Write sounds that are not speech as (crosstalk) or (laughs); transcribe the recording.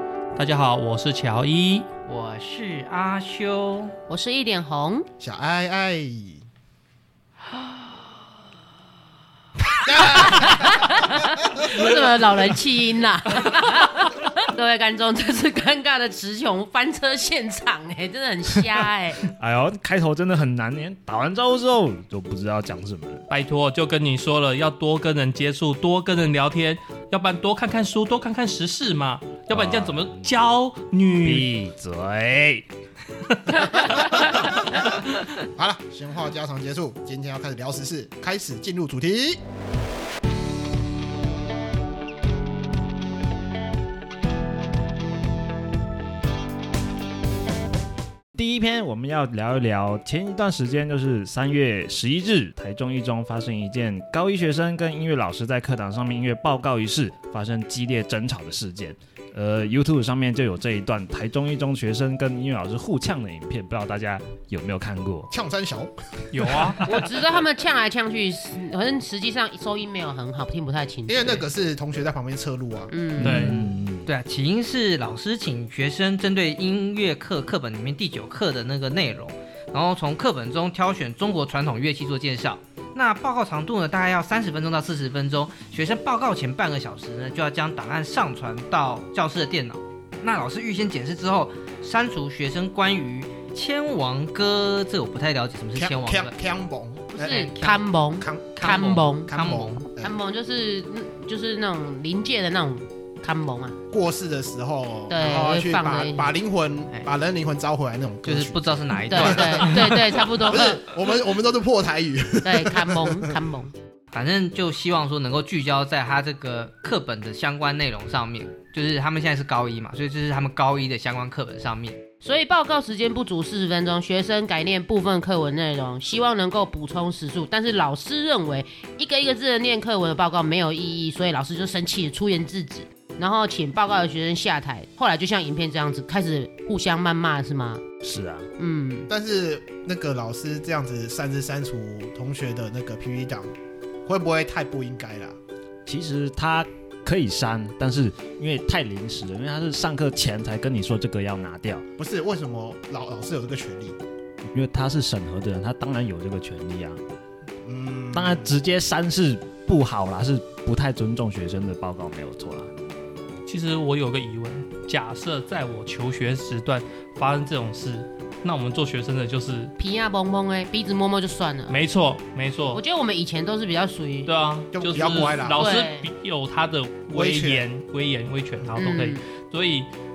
大家好，我是乔伊。我是阿修，我是一脸红，小爱爱，为什么老人弃婴啦？ (laughs) 各位观众，这是尴尬的词穷翻车现场哎、真的很瞎哎、 (laughs) 哎呦，开头真的很难念，打完招呼之后就不知道讲什么了。拜托，就跟你说了，要多跟人接触，多跟人聊天，要不然多看看书，多看看时事嘛，要不然你这样怎么交女？闭嘴！好了，闲话家常结束，今天要开始聊时事，开始进入主题。第一篇我们要聊一聊，前一段时间就是三月十一日，台中一中发生一件高一学生跟音乐老师在课堂上面因为报告一事发生激烈争吵的事件。呃，YouTube 上面就有这一段台中一中学生跟音乐老师互呛的影片，不知道大家有没有看过？呛三小，有啊，我知道他们呛来呛去，好像实际上收音没有很好，听不太清楚。因为那个是同学在旁边侧录啊，嗯，对嗯对啊，起因是老师请学生针对音乐课课本里面第九课的那个内容，然后从课本中挑选中国传统乐器做介绍。那报告长度呢，大概要三十分钟到四十分钟。学生报告前半个小时呢，就要将档案上传到教室的电脑。那老师预先检视之后，删除学生关于《千王歌》这我不太了解什么是《千王歌》呛呛蒙，不哎是看蒙，康看蒙，康蒙，看哎蒙就是就是那种临界的那种看蒙啊，过世的时候，对然后去会放把的把灵魂哎把人灵魂招回来那种歌就曲，是不知道是哪一对段。对对对，差不多不。是我们我们都是破台语，对，看蒙看蒙，反正就希望说能够聚焦在他这个课本的相关内容上面，就是他们现在是高一嘛，所以这是他们高一的相关课本上面。所以报告时间不足四十分钟，学生改念部分课文内容，希望能够补充时数。但是老师认为一个一个字的念课文的报告没有意义，所以老师就生气出言制止，然后请报告的学生下台。后来就像影片这样子，开始互相谩骂，是吗？是啊，嗯，但是那个老师这样子擅自删除同学的那个 PPT 档，会不会太不应该啦？其实他可以删，但是因为太临时了，因为他是上课前才跟你说这个要拿掉，不是为什么老老师有这个权利？因为他是审核的人，他当然有这个权利啊。嗯，当然，直接删是不好啦，是不太尊重学生的报告，没有错啦。其实我有个疑问，假设在我求学时段发生这种事，那我们做学生的就是，皮亚蒙蒙哎，鼻子摸摸就算了。没错，没我错，觉得我们以前都是比较属于对啊，就就是比较乖啦老师对比有他的威威权严、威严、威权，然啊后都可以。嗯所以